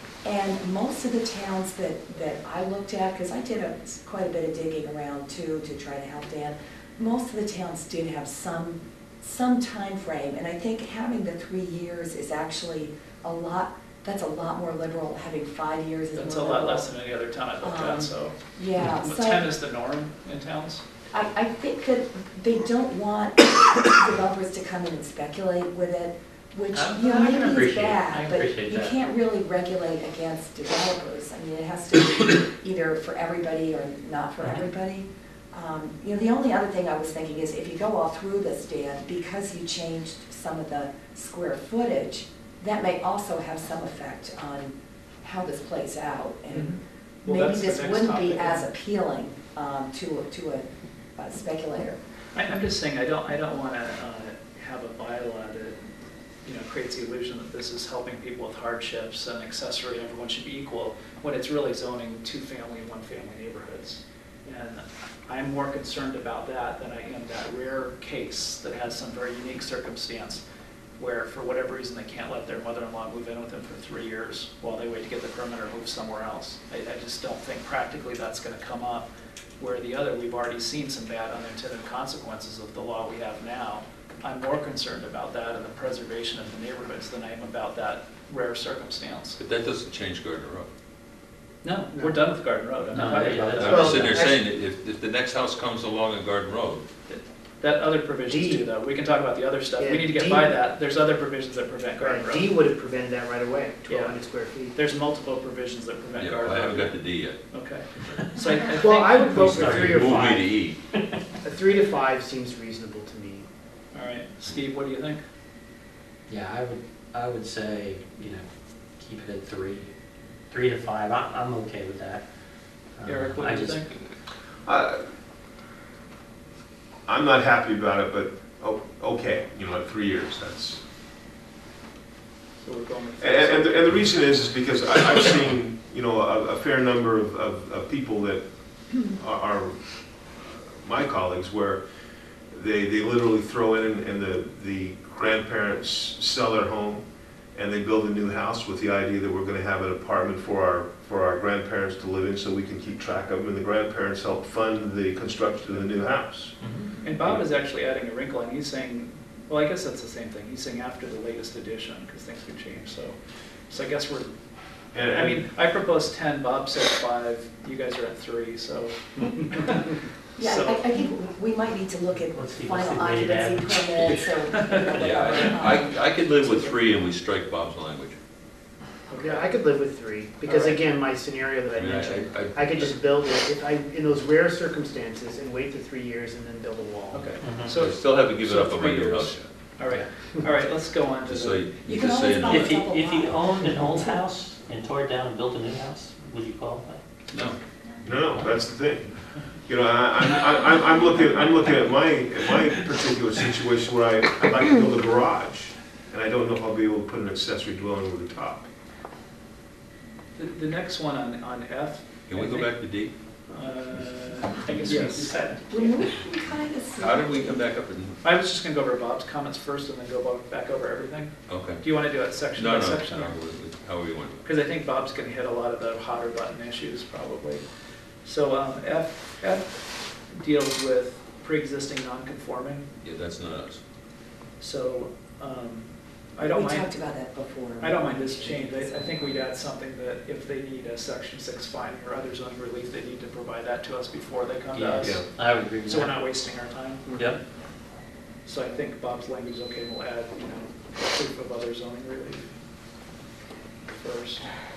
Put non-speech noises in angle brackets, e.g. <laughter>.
And most of the towns that, that I looked at, because I did a- quite a bit of digging around too, to try to help Dan, most of the towns did have some, some time frame, And I think having the three years is actually a lot, that's a lot more liberal, having five years is more That's a lot liberal. less than any other town I've looked Um, at, so. Yeah, But so. Ten is the norm in towns? I, I think that they don't want <coughs> developers to come in and speculate with it, which, I- you know, Uh, I can maybe is appreciate- I bad, but appreciate you that. can't really regulate against developers. I mean, it has to be <coughs> either for everybody or not for Right. everybody. Um, You know, the only other thing I was thinking is if you go all through this, Dan, because you changed some of the square footage, that may also have some effect on how this plays out. Mm-hmm. And Mhm. Well, maybe that's the this next wouldn't be topic, as yeah. appealing um, to, a- to a a speculator. I, I'm just saying, I don't, I don't wanna, uh, have a bylaw that, you know, creates the illusion that this is helping people with hardships and accessory, everyone should be equal, when it's really zoning two-family and one-family neighborhoods. And I'm more concerned about that than I am that rare case that has some very unique circumstance where, for whatever reason, they can't let their mother-in-law move in with them for three years while they wait to get the permit or move somewhere else. I, I just don't think practically that's gonna come up. Where the other, we've already seen some bad unintended consequences of the law we have now. I'm more concerned about that and the preservation of the neighborhoods than I am about that rare circumstance. But that doesn't change Gardner Road. No, we're done with Garden Road. I'm not No, talking about yeah, that. I'm Well, just sitting there actu- saying, that if, if the next house comes along in Garden Road, That other provisions D. too, though, we can talk about the other stuff, Yeah, we need to get D. by that, there's other provisions that prevent Garden D Road. would have prevented that right away, twelve hundred square feet. There's multiple provisions that you prevent know, I haven't Garden Road. got the D yet. Okay, so I, I think. Well, I would vote for Sorry. Three or Move me five. to E. A three to five seems reasonable to me. All right, Steve, what do you think? Yeah, I would, I would say, you know, keep it at three, three to five, I'm, I'm okay with that. Uh, Um, Eric, I what do you just- think? I- I'm not happy about it, but, oh, okay, you know, three years, that's, So we're going with. and, and the- and the reason is, is because I, I've seen, you know, a, a fair number of, of, of people that are, are my colleagues, where they, they literally throw in, and the, the grandparents sell their home, and they build a new house with the idea that we're gonna have an apartment for our, for our grandparents to live in, so we can keep track of them, and the grandparents help fund the construction of the new house. And Bob is actually adding a wrinkle, and he's saying, well, I guess that's the same thing, he's saying after the latest edition, because things could change, so. So I guess we're, And, I mean, I proposed ten, Bob said five, you guys are at three, so. Yeah, So- I, I think we might need to look at Let's see, final let's see, wait it out. occupancy permits or. you <laughs> know, Yeah, whatever. Um, I, I could live with three and we strike Bob's language. Yeah, I could live with three, because Alright. again, my scenario that I mean, mentioned, I could just build it, if I, in those rare circumstances, and wait for three years and then build a wall. Okay, Mhm. I so, still haven't given so up on my three new years. house yet. all right, all right, let's go on to Just so the, you, You you can just always say buy- no. If you, if you owned an old house and tore it down and built a new house, would you qualify? No. No, that's the thing. You know, I, I'm- I, I'm, I'm looking, I'm looking at my, at my particular situation where I, I'd like to build a garage, and I don't know if I'll be able to put an accessory dwelling over the top. the, the next one on, on F. Can we go back to D? Uh, I guess we Yes. said. When we kind of see- How did we come back up and, I was just gonna go over Bob's comments first and then go bo- back over everything. okay. Do you wanna do it section No, by no, section? no, we- we- however you want. Because I think Bob's gonna hit a lot of the hotter button issues probably. So um, F, F deals with pre-existing non-conforming, Yeah, that's not us. so um, I don't We mind, talked about that before. I don't mind this change. I I think we'd add something that if they need a section six finding or other zoning relief, they need to provide that to us before they come to Yes, us. I would agree with So we're that. not wasting our time. Yep, So I think Bob's language, is okay, we'll add, you know, proof of other zoning relief first.